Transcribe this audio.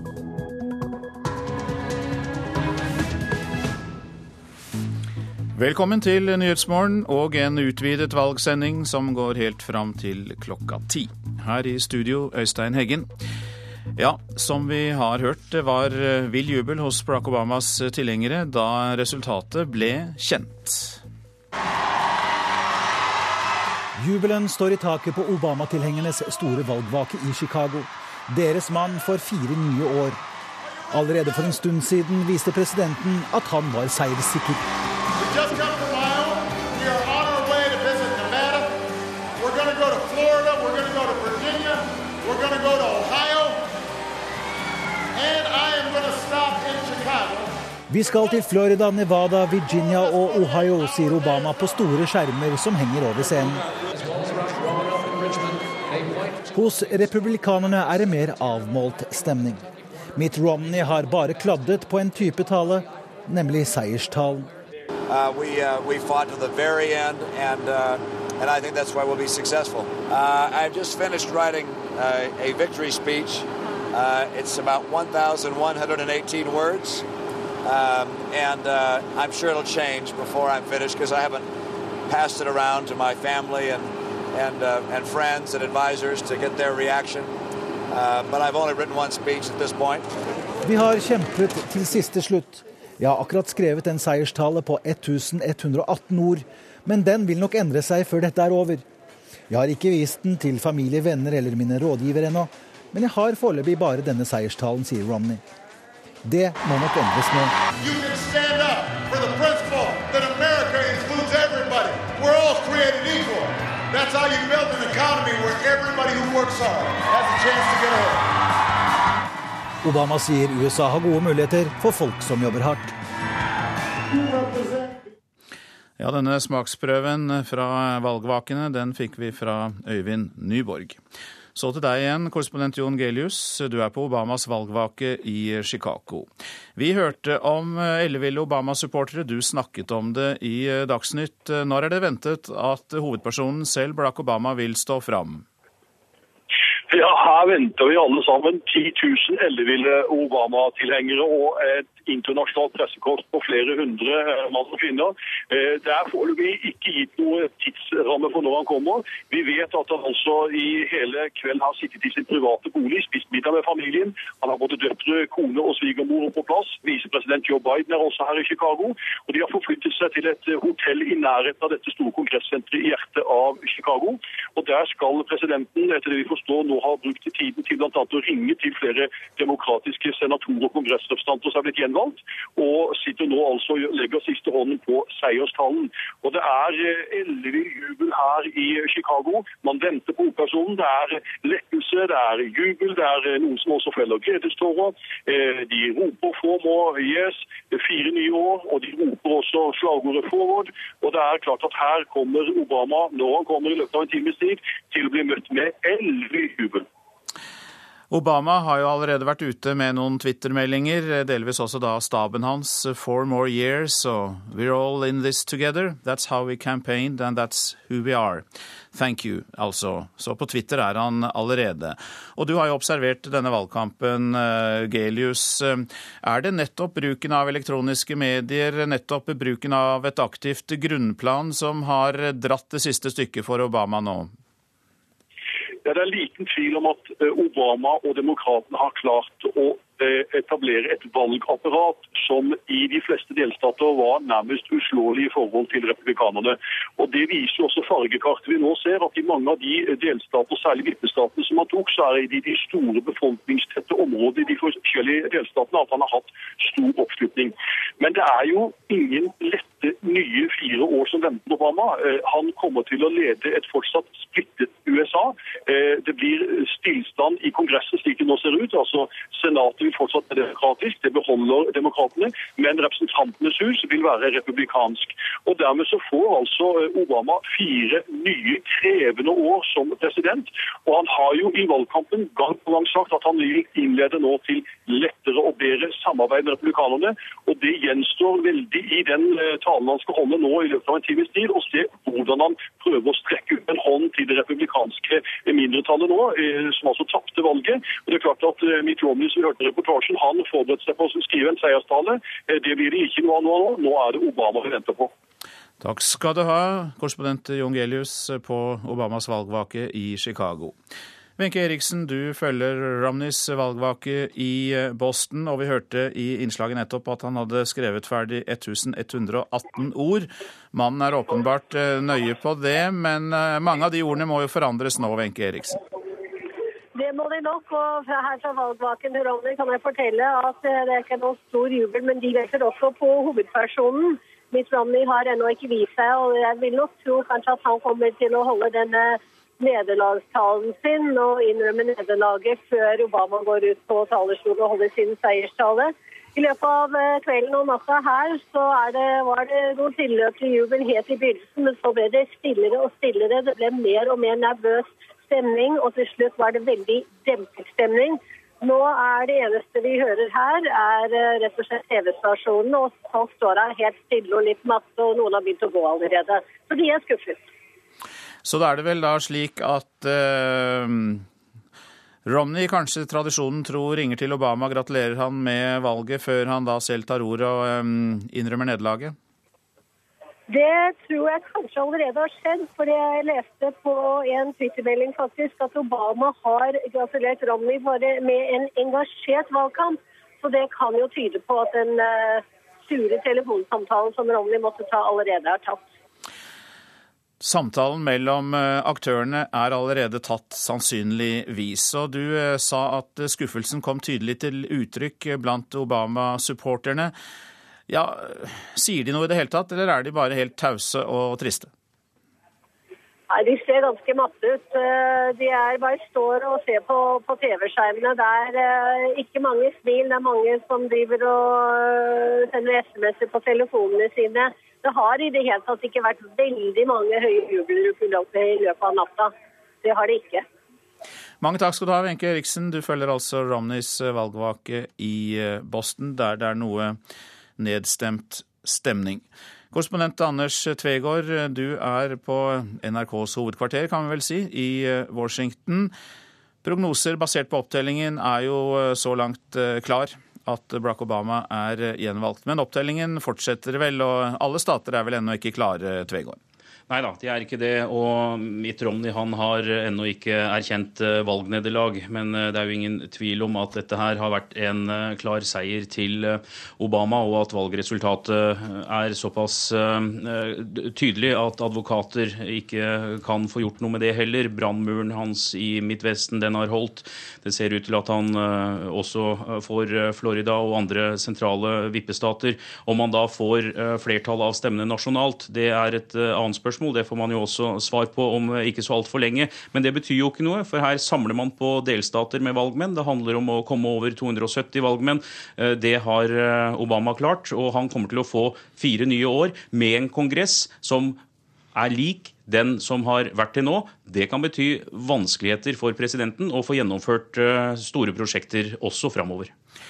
Velkommen til Nyhetsmorgen og en utvidet valgsending som går helt fram til klokka ti. Her i studio, Øystein Heggen. Ja, som vi har hørt, det var vill jubel hos Barack Obamas tilhengere da resultatet ble kjent. Jubelen står i taket på Obama-tilhengernes store valgvake i Chicago. Deres mann får fire nye år. Allerede for en stund siden viste presidenten at han var seierssikker. Vi skal til Florida, Nevada, Virginia og Ohio, sier Obama på store skjermer som henger over scenen. Hos republikanerne er det mer avmålt stemning. Mitt Romney har bare kladdet på en type tale, nemlig seierstalen. Uh, we uh, we fought to the very end, and uh, and I think that's why we'll be successful. Uh, I've just finished writing uh, a. Uh, it's about 1,118 words, um, and I'm sure it'll change before I'm finished because I haven't passed it around to my family and and and friends and advisors to get their reaction. but I've only written one speech at this point. Vi har kjempet til siste slutt. Jeg har akkurat skrevet en seierstale på 1118 ord, men den vil nok endre seg før dette er over. Jeg har ikke vist den til familie, venner eller mine rådgivere ennå, men jeg har foreløpig bare denne seierstalen, sier Romney. Det må nok endres nå. You can stand up for the principle that America includes everybody. We're all created equal. That's how you build an economy where everybody who works hard has a chance to get ahead. Obama sier USA har gode muligheter for folk som jobber hardt. Ja, denne smaksprøven fra valgvakene den fikk vi fra Øyvind Nyborg. Så til deg igjen, korrespondent Jon Gelius. Du er på Obamas valgvake i Chicago. Vi hørte om elleville Obama-supportere. Du snakket om det i Dagsnytt. Når er det ventet at hovedpersonen selv, Barack Obama, vil stå fram? Ja, Her venter vi alle sammen 10 000 elleville Obama-tilhengere og et internasjonalt pressekort på flere hundre mann og kvinner. Det er foreløpig ikke gitt noe tidsramme for når han kommer. Vi vet at han altså i hele kveld har sittet i sin private bolig, spist middag med familien. Han har både døtre, kone og svigermor på plass. Visepresident Joe Biden er også her i Chicago. Og de har forflyttet seg til et hotell i nærheten av dette store kongressenteret i hjertet av Chicago. Og der skal presidenten, etter det vi forstår, nå ha brukt tiden til bl.a. å ringe til flere demokratiske senatorer og kongressrepresentanter som er blitt gjenvalgt, og sitter nå altså og legger siste hånden på seierstallen. Og Det er ellevill jubel her i Chicago. Man venter på hovedpersonen. Det er lettelse, det er jubel, det er noen som også feller gledestårer. De roper 'four more yes', fire nye år, og de roper også slagordet 'forward'. Og det er klart at her kommer Obama, når han kommer i løpet av en times tid, til å bli møtt med ellevill jubel. Obama har jo allerede vært ute med noen Twitter-meldinger, delvis også da staben hans. Four more years, og we're all in this together. That's how we campaigned, and that's who we are. Thank you, altså. Så på Twitter er han allerede. Og du har jo observert denne valgkampen, Gelius. Er det nettopp bruken av elektroniske medier, nettopp bruken av et aktivt grunnplan, som har dratt det siste stykket for Obama nå? Ja, det er liten tvil om at Obama og demokratene har klart å etablere et valgapparat som i de fleste delstater var nærmest uslåelig i forhold til republikanerne. Og Det viser også fargekartet vi nå ser, at i mange av de delstater, særlig vippestatene som han tok, så er det i de store befolkningstette områdene i de forskjellige delstatene at han har hatt stor oppslutning. Men det er jo ingen lette nye fire år som venter Obama. Han kommer til å lede et fortsatt splittet USA. Eh, Det blir stillstand i Kongressen slik det nå ser ut. altså Senatet vil fortsatt er demokratisk, det beholder demokratene, men Representantenes hus vil være republikansk. Og Dermed så får altså eh, Obama fire nye krevende år som president. Og han har jo i valgkampen gang på gang sagt at han vil innlede nå til lettere og bedre samarbeid med republikanerne. Og det gjenstår veldig i den eh, talen han skal holde nå i løpet av en times tid, å se hvordan han prøver å strekke ut en hånd til det republikanske mindretallet nå, eh, som altså tapte valget. Og det er klart at Mitt Romney, som vi hørte reportasjen, han forberedte seg på å skrive en seierstale. Eh, Det blir det ikke noe av nå. Nå er det Obama vi venter på. Takk skal du ha, korrespondent Jon Gelius på Obamas valgvake i Chicago. Wenche Eriksen, du følger Romneys valgvake i Boston, og vi hørte i innslaget nettopp at han hadde skrevet ferdig 1118 ord. Mannen er åpenbart eh, nøye på det, men eh, mange av de ordene må jo forandres nå, Wenche Eriksen. Det må de nok. og her fra valgvaken Ronny kan jeg fortelle at eh, det er ikke noen stor jubel, men de venter også på hovedpersonen. Mitt Romney har ennå ikke vist seg, og jeg vil nok tro kanskje at han kommer til å holde denne nederlagstalen sin og innrømme nederlaget før Obama går ut på talerstolen og holder sin seierstale. I løpet av eh, kvelden og natta her så det, var det noen tilløp til jubel helt i begynnelsen, men så ble det stillere og stillere. Det ble mer og mer nervøs stemning, og til slutt var det veldig dempet stemning. Nå er det eneste vi hører her, er eh, rett og slett TV-stasjonen, og folk står her helt stille og litt matte, og noen har begynt å gå allerede. Så de er skuffet. Så da er det vel da slik at uh, Romney kanskje tradisjonen tro ringer til Obama, gratulerer han med valget, før han da selv tar ordet og um, innrømmer nederlaget? Det tror jeg kanskje allerede har skjedd, for jeg leste på en Twitter-melding faktisk at Obama har gratulert Romney bare med en engasjert valgkamp. Så det kan jo tyde på at den eh, sure telefonsamtalen som Romney måtte ta, allerede er tatt. Samtalen mellom eh, aktørene er allerede tatt, sannsynligvis. Og du eh, sa at skuffelsen kom tydelig til uttrykk blant Obama-supporterne. Ja, Sier de noe i det hele tatt, eller er de bare helt tause og triste? Nei, De ser ganske matte ut. Eh, De er bare står og ser på, på TV-skjermene. Det er eh, ikke mange smil. Det er mange som driver og eh, sender SMS-er på telefonene sine. Det har i det hele tatt ikke vært veldig mange høye jubelrop i løpet av natta. Det har det ikke. Mange takk skal du ha, Wenche Eriksen. Du følger altså Romneys valgvake i Boston, der det er noe nedstemt stemning. Korrespondent Anders Tvegård, du er på NRKs hovedkvarter, kan vi vel si, i Washington. Prognoser basert på opptellingen er jo så langt klar at Barack Obama er gjenvalgt. Men opptellingen fortsetter vel, og alle stater er vel ennå ikke klare, Tvegård? Nei da, de er ikke det. Og Mitt Romney han har ennå ikke erkjent valgnederlag. Men det er jo ingen tvil om at dette her har vært en klar seier til Obama, og at valgresultatet er såpass tydelig at advokater ikke kan få gjort noe med det heller. Brannmuren hans i Midtvesten den har holdt. Det ser ut til at han også får Florida og andre sentrale vippestater. Om han da får flertall av stemmene nasjonalt, det er et annet spørsmål. Det får man jo også svar på om ikke så altfor lenge. Men det betyr jo ikke noe, for her samler man på delstater med valgmenn. Det handler om å komme over 270 valgmenn. Det har Obama klart, og han kommer til å få fire nye år med en kongress som er lik den som har vært til nå. Det kan bety vanskeligheter for presidenten å få gjennomført store prosjekter også framover.